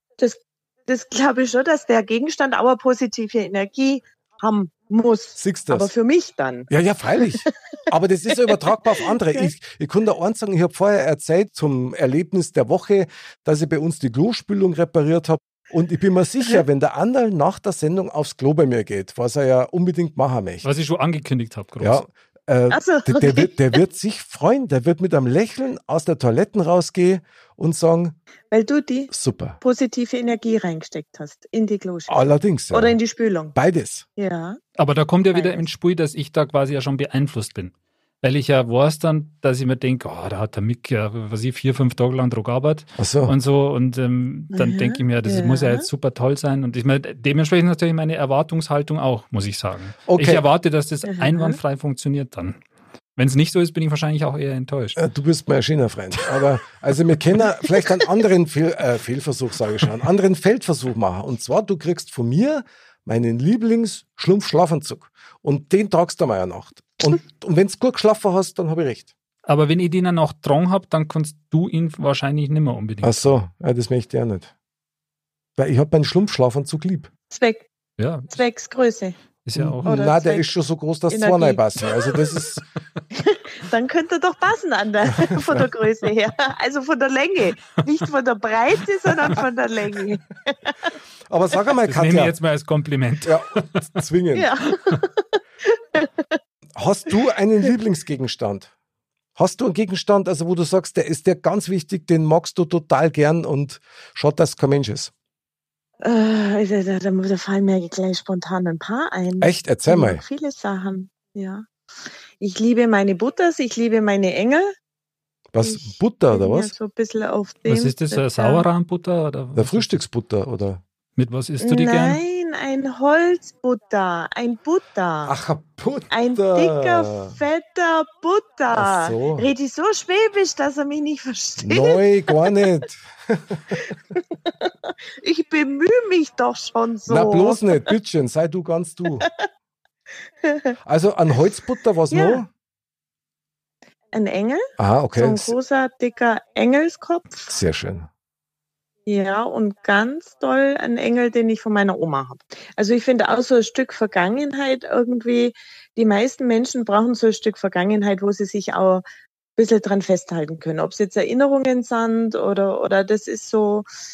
Das, das glaube ich schon, dass der Gegenstand aber positive Energie haben muss. Siehst du Aber das? für mich dann. Ja, ja, freilich. Aber das ist ja übertragbar auf andere. Okay. Ich, ich kann da eins sagen, ich habe vorher erzählt zum Erlebnis der Woche, dass ich bei uns die Klospülung repariert habe. Und ich bin mir sicher, wenn der Anderl nach der Sendung aufs Klo bei mir geht, was er ja unbedingt machen möchte, Was ich schon angekündigt habe, groß. Ja, äh, Ach so, der, Ah, okay. der, wird, der wird sich freuen. Der wird mit einem Lächeln aus der Toiletten rausgehen und sagen, Weil du die super. positive Energie reingesteckt hast in die Kloschüssel. Allerdings, ja. Oder in die Spülung. beides. Ja. Aber da kommt ja wieder Nein. ins Spiel, dass ich da quasi ja schon beeinflusst bin. Weil ich ja weiß dann, dass ich mir denke, oh, da hat der Mick ja, was ich, vier, fünf Tage lang Druck Arbeit Ach so. und so. Und ähm, dann Mhm, denke ich mir, das ja. muss ja jetzt super toll sein. Und ich meine, dementsprechend natürlich meine Erwartungshaltung auch, muss ich sagen. Okay. Ich erwarte, dass das Mhm. einwandfrei funktioniert dann. Wenn es nicht so ist, bin ich wahrscheinlich auch eher enttäuscht. Äh, Du bist mein China-Freund. Aber also wir können vielleicht einen anderen Fehl, äh, Fehlversuch, sage ich schon, einen anderen Feldversuch machen. Und zwar, du kriegst von mir meinen Lieblings-Schlumpf-Schlafanzug. Und den tragst du mal eine Nacht. Und, und wenn du gut geschlafen hast, dann habe ich recht. Aber wenn ich den dann auch drang habe, dann kannst du ihn wahrscheinlich nicht mehr unbedingt. Ach so, ja, das möchte ich ja nicht. Weil ich habe meinen Schlumpfschlafanzug lieb. Zweck, Ja, Zwecksgröße. ist ja auch. Oder Na, der Zweck- ist schon so groß, dass Energie. zwei reinpassen. Also das ist, Dann könnte er doch passen an der, von der Größe her. Also von der Länge. Nicht von der Breite, sondern von der Länge. aber sag einmal, Das nehme ich Katja, jetzt mal als Kompliment. ja, zwingend. Ja. Hast du einen Lieblingsgegenstand? Hast du einen Gegenstand, also wo du sagst, der ist dir ganz wichtig, den magst du total gern und schaut, dass es kein Mensch ist? Äh, da, da, da, da fallen mir gleich spontan ein paar ein. Echt, erzähl Ich mal. mag Viele Sachen, ja. Ich liebe meine Butters, ich liebe meine Engel. Was, Ich Butter oder bin ja was? So ein bisschen auf dem. Was ist das? Äh, Sauerrahmbutter? Oder Der Frühstücksbutter oder? Mit was isst du die gern? Nein, ein Holzbutter, ein Butter. Ach, ein Butter. Ein dicker, fetter Butter. Ach so. Red ich so schwäbisch, dass er mich nicht versteht? Nein, gar nicht. Ich bemühe mich doch schon so. Na, bloß nicht, bitteschön, sei du ganz du. Also an Holzbutter was Ja. noch? Ein Engel, Ah, okay. so ein großer, dicker Engelskopf. Sehr schön. Ja, und ganz toll ein Engel, den ich von meiner Oma habe. Also ich finde auch so ein Stück Vergangenheit irgendwie, die meisten Menschen brauchen so ein Stück Vergangenheit, wo sie sich auch ein bisschen dran festhalten können. Ob es jetzt Erinnerungen sind oder, oder das ist so,